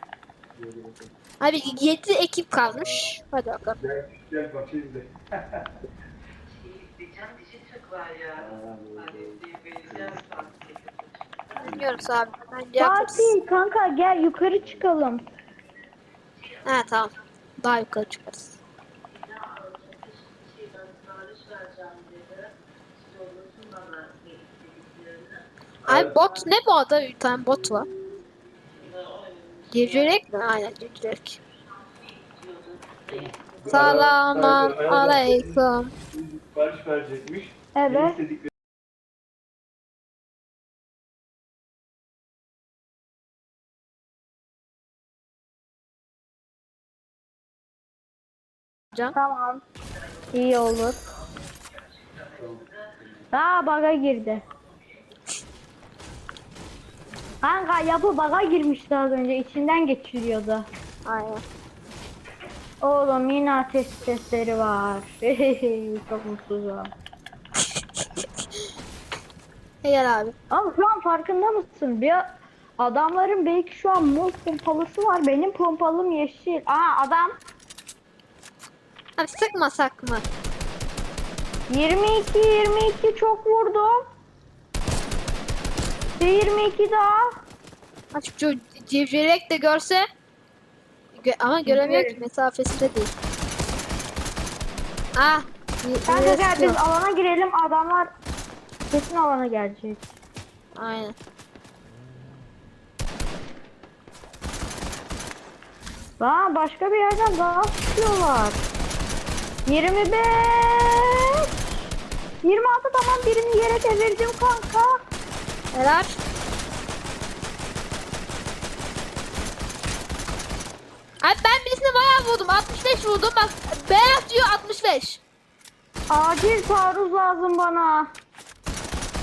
Abi 7 ekip kalmış. Hadi bakalım. Gel, gel bakayım sanki. Bilmiyoruz abi. Bence. Fatih kanka gel yukarı çıkalım. Ha tamam. Daha yukarı çıkarız. Abi bot ne bu arada? Bir tane bot var. Civcivek mi? Aynen civcivek. Selamun aleyküm. Sipariş verecekmiş. Evet. Tamam. İyi olur. Aa baga girdi. Kanka yapı baga girmişti az önce. içinden geçiriyordu. Aynen. Oğlum yine ateş sesleri var. Çok mutsuzum. Helal abi. Ama şu an farkında mısın? Bir adamların belki şu an mor pompalısı var. Benim pompalım yeşil. Aa adam Abi sıkmasak mı? 22 22 çok vurdum. Bir 22 daha. Açık şu civcivek de görse Gö- ama göremiyor ki Evet. mesafesinde değil. Ah. Kanka gel biz alana girelim. Adamlar kesin alana gelecek. Aynen. Aa başka bir yerden daha sıkıyorlar. 25 26 tamam birini yere devirdim kanka. Helal. Abi ben birisine bayağı vurdum. 65 vurdum. Bak beyaz diyor 65. Acil taarruz lazım bana.